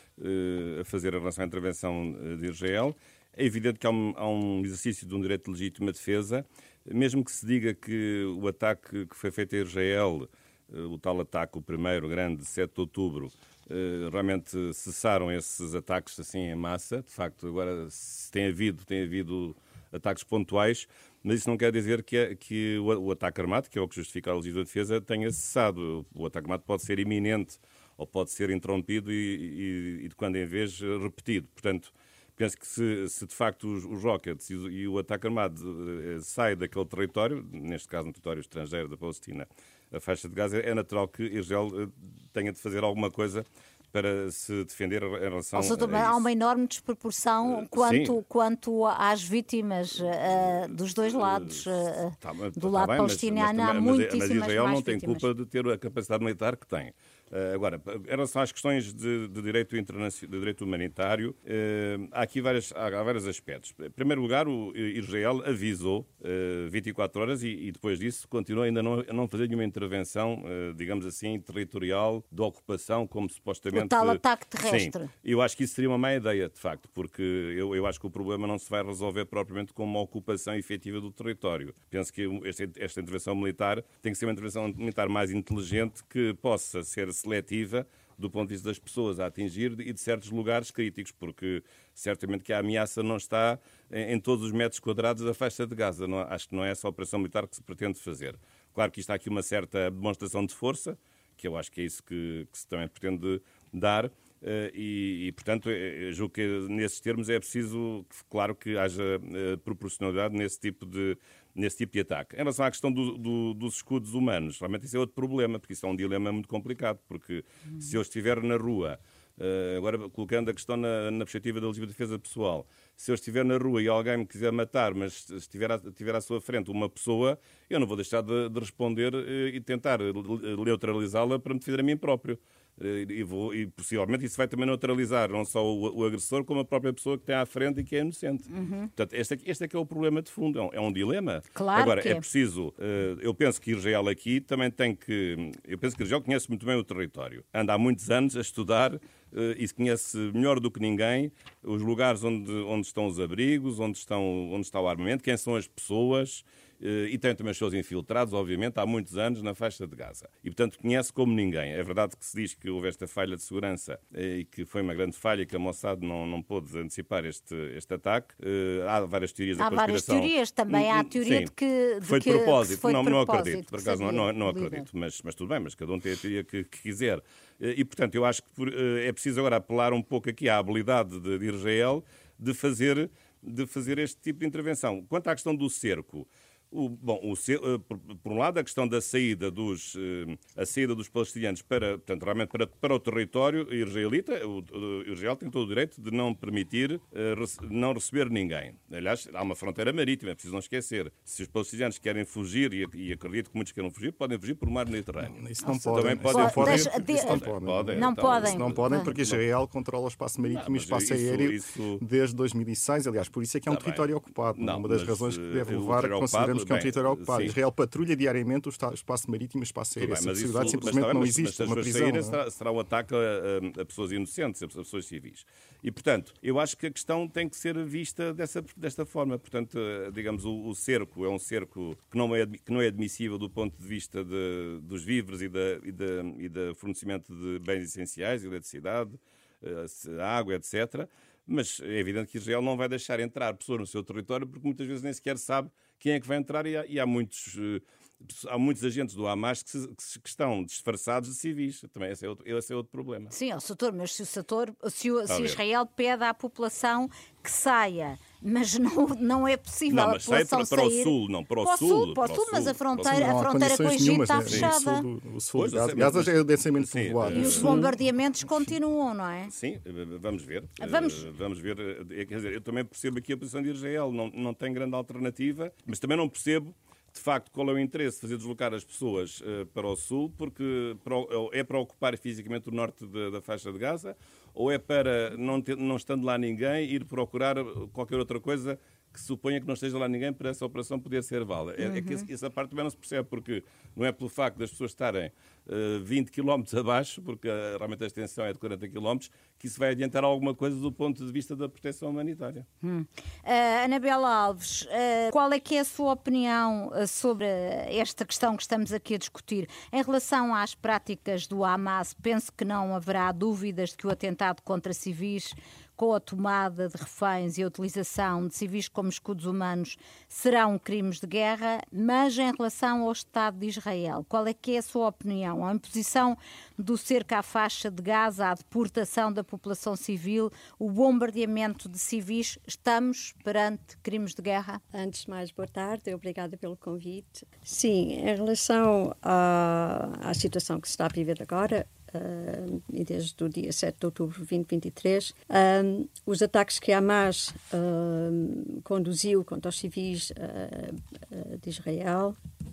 eh, a fazer em relação à intervenção eh, de Israel. É evidente que há um, exercício de um direito de legítima defesa, mesmo que se diga que o ataque que foi feito a Israel, eh, o tal ataque, o primeiro grande, 7 de outubro, realmente cessaram esses ataques assim em massa. De facto, agora tem havido, tem havido ataques pontuais, mas isso não quer dizer que, que o, o, ataque armado, que é o que justifica a legítima defesa, tenha cessado. O ataque armado pode ser iminente ou pode ser interrompido e, e, e de quando em vez repetido. Portanto, penso que se, se de facto os, os rockets e, e, o ataque armado eh, sai daquele território, neste caso um território estrangeiro da Palestina, a faixa de Gaza, é natural que Israel eh, tenha de fazer alguma coisa para se defender em relação Ou seja, a há uma enorme desproporção uh, quanto, quanto às vítimas uh, dos dois lados. Uh, tá, do tá lado bem, palestiniano mas, mas, há muitíssimas Mas Israel não tem culpa de ter a capacidade militar que tem. Uh, agora, em relação às questões de, de direito, internacional, de direito humanitário, uh, há aqui várias, há, vários aspectos. Em primeiro lugar, o Israel avisou uh, 24 horas e, e, depois disso continua ainda não, a não fazer nenhuma intervenção, digamos assim, territorial, de ocupação, como supostamente... O tal ataque terrestre. Sim, eu acho que isso seria uma má ideia, de facto, porque eu, eu acho que o problema não se vai resolver propriamente com uma ocupação efetiva do território. Penso que esta, esta intervenção militar tem que ser uma intervenção militar mais inteligente que possa ser seletiva do ponto de vista das pessoas a atingir e de certos lugares críticos, porque certamente que a ameaça não está em, todos os metros quadrados da faixa de Gaza. Não, acho que não é essa operação militar que se pretende fazer. Claro que está aqui uma certa demonstração de força, que eu acho que é isso que, que se também pretende dar. Uh, e, e, portanto, eh, julgo que nesses termos é preciso, claro, que haja proporcionalidade nesse tipo de, nesse tipo de ataque. Em relação à questão do, do, dos escudos humanos, realmente isso é outro problema, porque isso é um dilema muito complicado, porque hum. se eu estiver na rua, agora colocando a questão na, na perspectiva da legítima defesa pessoal, se eu estiver na rua e alguém me quiser matar, mas estiver à, estiver à sua frente uma pessoa, eu não vou deixar de, de responder e tentar neutralizá-la para me defender a mim próprio. Eh, e, vou, e possivelmente isso vai também neutralizar não só o, o, agressor, como a própria pessoa que tem à frente e que é inocente. Uhum. Portanto, este, este é que é o problema de fundo, é um, é um dilema. Claro Agora, que é preciso, uh, eu penso que Israel aqui também tem que, eu penso que Israel conhece muito bem o território, anda há muitos anos a estudar uh, e conhece melhor do que ninguém os lugares onde, onde estão os abrigos, onde, estão, onde está o armamento, quem são as pessoas, eh, e tem também os seus infiltrados, obviamente, há muitos anos na faixa de Gaza. E, portanto, conhece como ninguém. É verdade que se diz que houve esta falha de segurança eh, e que foi uma grande falha que a Mossad não, não pôde antecipar este, este ataque. Eh, há várias teorias há da conspiração. Há várias teorias também. Há a teoria Sim, de que... De foi de propósito. Foi não, de não propósito, acredito. Por acaso, não, não, não acredito. Mas, mas tudo bem, mas cada um tem a teoria que, que quiser. E, portanto, eu acho que é preciso agora apelar um pouco aqui à habilidade de, de Israel de fazer, de fazer este tipo de intervenção. Quanto à questão do cerco, o, bom, o, eh, por, por, um lado, a questão da saída dos, eh, a saída dos palestinianos para, portanto, realmente para, para o território israelita, o, o, Israel tem todo o direito de não permitir, eh, não receber ninguém. Aliás, há uma fronteira marítima, é preciso não esquecer. Se os palestinianos querem fugir, e, e acredito que muitos queiram fugir, podem fugir por mar Mediterrâneo. Isso não podem. Também podem fugir. Deixa, de, isso não podem. podem. Não então, podem. Isso não podem porque Israel controla o espaço marítimo não, e o espaço isso, aéreo isso... desde 2006. Aliás, por isso é que é um tá território bem. ocupado. Não, uma das razões que deve levar a que consideramos que é um território ocupado. Sim. Israel patrulha diariamente o espaço marítimo e o espaço aéreo. Essa possibilidade simplesmente não existe. Mas, uma prisão, é? será, será um ataque a, a, pessoas inocentes, a pessoas civis. E, portanto, eu acho que a questão tem que ser vista dessa, desta forma. Portanto, digamos, o, o cerco é um cerco que não é, que não é admissível do ponto de vista de, dos víveres e da, e, da, e da fornecimento de bens essenciais, eletricidade, eh, água, etc. Mas é evidente que Israel não vai deixar entrar pessoas no seu território porque muitas vezes nem sequer sabe quem é que vai entrar e há, e há muitos eh, há muitos agentes do Hamas que, se, que, estão disfarçados de civis. Também esse é outro, esse é outro problema. Sim, o setor, mas se o setor, se, o, se Israel pede à população que saia, mas não, não é possível não, mas a população sai para, para o sul, não para o, para o sul, para o sul, mas a fronteira, a fronteira com o Egito está fechada. O sul, Gaza, Gaza já é densamente povoado. E os bombardeamentos continuam, não é? Sim, vamos ver. Vamos, vamos ver. Eh, quer dizer, eu também percebo aqui a posição de Israel, não, não tem grande alternativa, mas também não percebo de facto, qual é o interesse de fazer deslocar as pessoas uh, para o sul, porque é para ocupar fisicamente o norte da faixa de Gaza, ou é para, não, ter, não estando lá ninguém, ir procurar qualquer outra coisa que suponha que não esteja lá ninguém para essa operação poder ser válida. É, é que uhum. essa parte também não se percebe, porque não é pelo facto das pessoas estarem uh, 20 km abaixo, porque uh, realmente a extensão é de 40 km, que isso vai adiantar alguma coisa do ponto de vista da proteção humanitária. Hum. Uh, Anabela Alves, uh, qual é que é a sua opinião sobre esta questão que estamos aqui a discutir? Em relação às práticas do Hamas, penso que não haverá dúvidas de que o atentado contra civis com a tomada de reféns e a utilização de civis como escudos humanos serão crimes de guerra, mas em relação ao Estado de Israel, qual é que é a sua opinião? A imposição do cerco à faixa de Gaza, a deportação da população civil, o bombardeamento de civis, estamos perante crimes de guerra? Antes de mais, boa tarde, obrigada pelo convite. Sim, em relação à, à situação que se está a viver agora, uh, e desde o dia 7 de outubro de 2023, uh, os ataques que Hamas uh, conduziu contra os civis de Israel